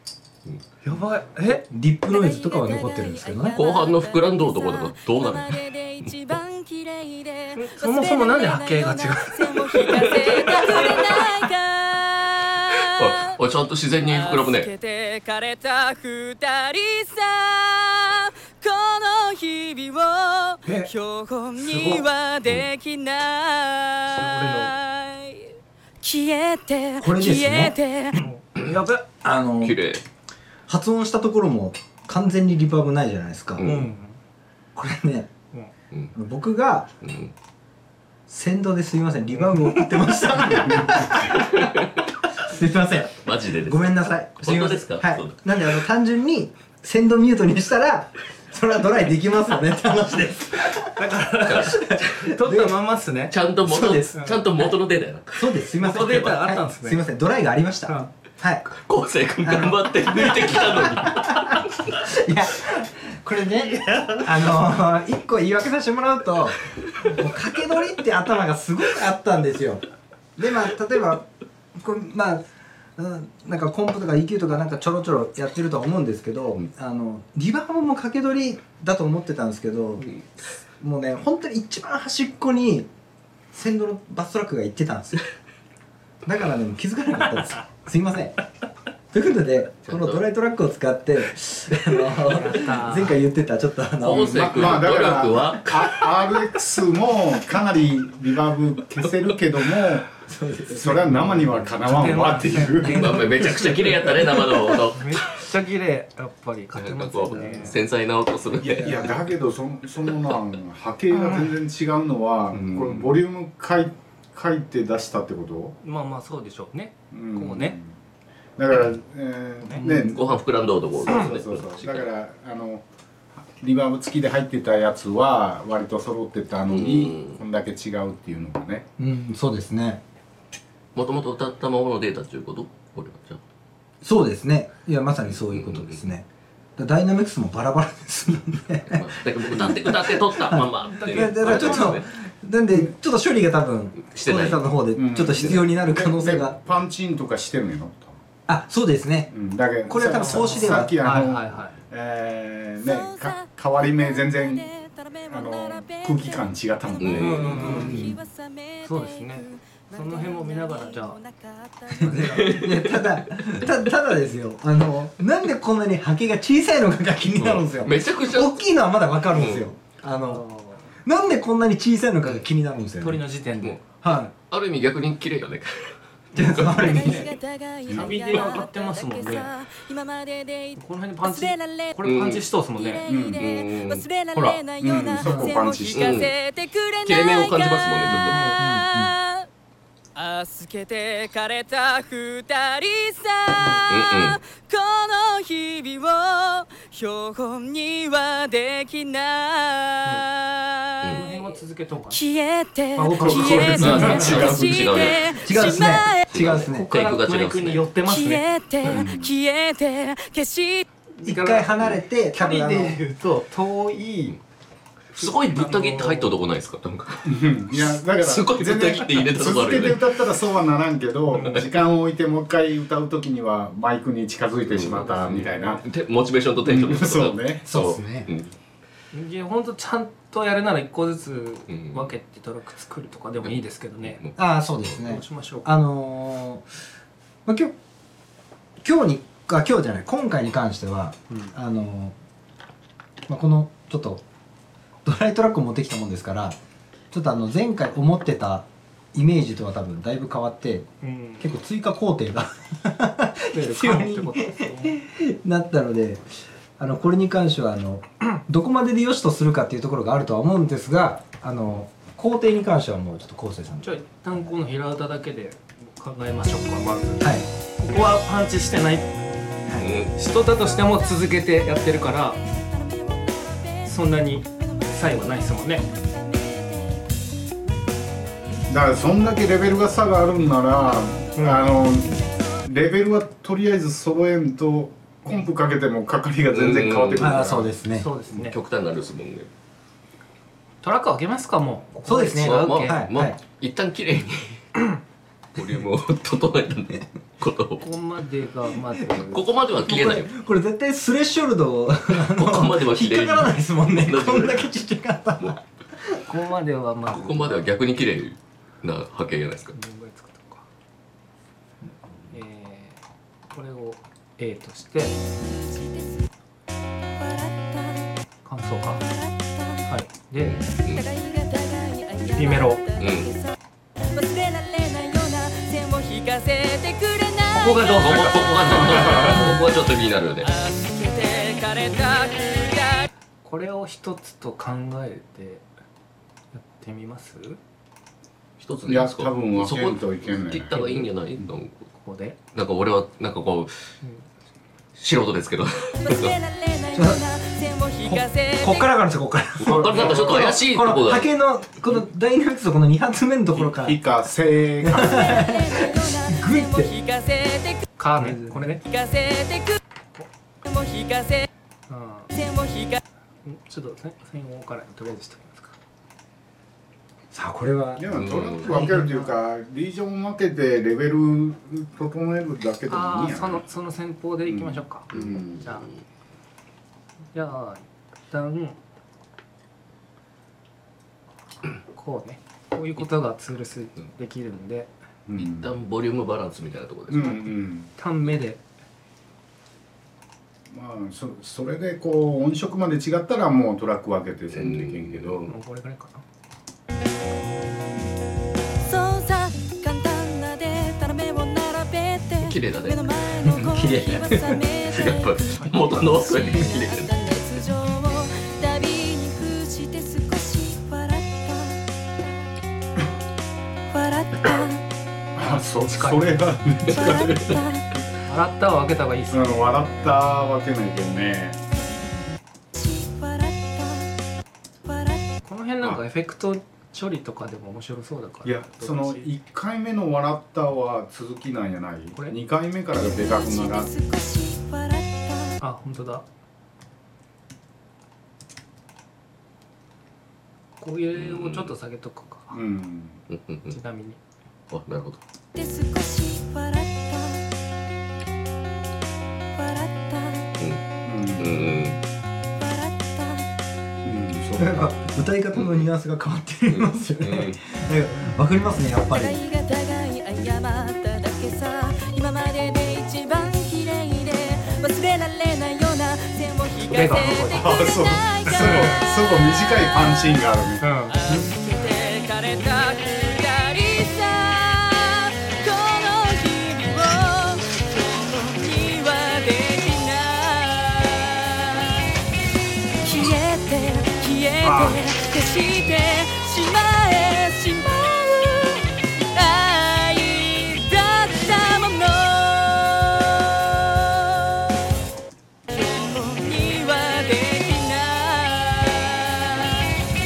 やばいえディップノイズとかは残ってるんですけどね後半の膨らんどうとことかどうなるるそもそもなんで波形が違うああちゃんと自然に膨らむ助ねけてかれた二人さこの日々をえ標本にはできない消えてこれです消えねてやばいあの綺麗発音したところも完全にリバーブないじゃないですか、ううんんこれねうん僕がうん先導ですいませんリバーブを送ってましたすいませんマジでですごめんなさいいません本当ですかはそういなんであの単純に先導ミュートにしたらそれはドライできますよねって話です取ったまんまっすねちゃんと元そうのでちすゃんと元のデータやなそうですすいません元データあったんですねはいすいませんドライがありました、うんはい昴生君頑張って抜いてきたのにいやこれねあのー、一個言い訳させてもらうともう掛け取りって頭がすごくあったんですよでまあ例えばこうまあうんなんかコンプとか EQ とかなんかちょろちょろやってるとは思うんですけど、んあのリバーブも掛け取りだと思ってたんですけど、もうね本当に一番端っこに先導のバストラックが行ってたんですよだからねもう気づかなかったですすいませんということでこのドライトラックを使ってあの前回言ってたちょっとあの昴生君の努力はあ RX もかなりリバーブ消せるけども そうですそれは生にはかなわんわっていう まあまあめちゃくちゃ綺麗やったね生の音めっちゃ綺麗やっぱり勝なてんまかすこようね繊細な音するいやねいやだけどそんその なん波形が全然違うのは、んこれボリューム書い書いて出したってこと、まあまあそうでしょうねうんこうねだから、えーねご飯膨らんどうとこそうそうそうだからあのリバーブ付きで入ってたやつは割と揃ってたのに、うんこんだけ違うっていうのがねうんそうですねもともと歌ったままのデータっていうことこれはじゃあそうですねいやまさにそういうことですねだダイナミクスもバラバラですもんねまあだから歌って歌って撮ったまんまっていいやうだからちょっとなんでちょっと処理が多分してない小手さんの方でうんちょっと必要になる可能性でがパンチンとかしてるのよあそうですねうんだけどこれは多分さ投資ではさっきあはいの、はいはえーねねかか変変わわりり目目全全然然ああのの空空気気感感違違っったたももんんね、ねそうですねその辺も見ながらじゃ あいやただたただですよあのなんでこんなにハケが小さいのかが気になるんですよ、めちゃくちゃ大きいのはまだわかるんですよ、あいのなんでこんなに小さいのかが気になるんですよ、鳥ね、の時点もうではある意味逆に綺麗よねいじゃあそのある意 味ねカビで歌ってますもんね今まででこの辺にパンチ忘れられこれパンチしそうですもんね、綺麗でうん忘れられないようなほらうん線を引かせてくれないか切れ目を感じますもんねちょっとああすけてかれた二人さこの日々を標本にはできないこれは続けとうかな消えてあ僕は消えてそう消ですね違うえねて違うっすしねまえ違うっすここねからテイクマが違うイっすクねに寄ってます消ねえて消えて消し一回離れて距多分離あでの言うと遠いすごいぶった切って入ったとこないですかなんかいやだからすごい全然叩きって入れたとこあ続るけよねて歌ったらそうはならんけど時間を置いてもう一回歌う時にはマイクに近づいてしまったみたいな、てモチベーションとテンションの差うんそうねそうそうっすねんいや本当ちゃんとやるなら一個ずつうん分けてトラック作るとかでもいいですけどね、ああそうですねどうしましょうかあのーまあ、今日今日にあ今日じゃない今回に関しては、うんあのーまあ、このちょっとドライトラックを持ってきたもんですからちょっとあの前回思ってたイメージとは多分だいぶ変わってうん結構追加工程が必要にってことですねなったのであのこれに関してはあの どこまででよしとするかっていうところがあるとは思うんですがあの工程に関してはもうちょっと昴生さんにじゃあ一旦この平歌だけで考えましょうかまずはいここはパンチしてない人だとしても続けてやってるからそんなに差異はないですもんねだからそんだけレベルが差があるんなら、あのレベルはとりあえず揃えんとコンプかけても係が全然変わってくるから、ああそうですねそうですね極端になるですもんねトラックを上げますかもうそうですね違まあうまけはあいまあ一旦綺麗にボリュームを整えたねことをここまでがまずここまでは切れないよこれこれ絶対スレッショルドこここまでは綺引っ麗かにからないですもんね大丈夫こんだけちっちゃかったらここまではまずここまでは逆に綺麗な波形じゃないですかどんぐらい作ったのかえー、これを A として感想かはいでリメロん忘れられないような線を引かせてくれないここがどうここここがちょっとここはちょっと気になるよねあすけてかれたくだこれを一つと考えてやってみますこ一ついや多分分けんといけんね切った方がいいんじゃないなんかこでなんか俺はなんかこう素人ですけどこ忘れられないような線を引かせてこっからがあるんですよこっからこからなんかちょっと怪しいとこのこが波形のこのダイナミックスのこの2発目のところから以下正解忘れられないような線を引かせてくカーねこれね引かせてくも引かせうん線を引かちょっとせ専用からとりあえずしておきますか。さあこれはでもトラック分けるというかリージョン分けてレベル整えるだけでもいあいあ、やそのその戦法でいきましょうか。うんじゃあ、じゃあ一旦こうね、こういうことがツールスできるんで、うん一旦ボリュームバランスみたいなとこでうすんうか、ん一旦目でまあそそれでこう音色まで違ったらもうトラック分けてせんといけんけど、うんもうこれぐらいかな。操作簡単なでたらめを並べ て綺麗だね目の前の コーヒーは冷めてやっぱ元のそれに綺麗だね熱情を旅に伏して少し笑った笑ったあそ近いそれが、笑った洗ったは開けた方がいいですうね。ん、笑ったわけないけどね笑った笑っこの辺なんかエフェクト処理とかでも面白そうだから。いやその1回目の「笑った」は続きなんやないこれ2回目からがでたかくなら少し笑ったあ、本当だ。これをちょっと下げとくか。うんうんうんうんちなみに。あなるほどで少し笑った笑ったうんうんうん笑ったうんそうなんか歌い方のニュアンスが変わっていますよね、うんうんなんかわかりますねやっぱり互いが互い謝っただけさ今までで一番綺麗で忘れられないような手も引かせてあくそうそうれないかそう短いパンチンがあるねうん。預けてかれたくだりさこの日々を共にはできない消えて消えて消してしまえしまう愛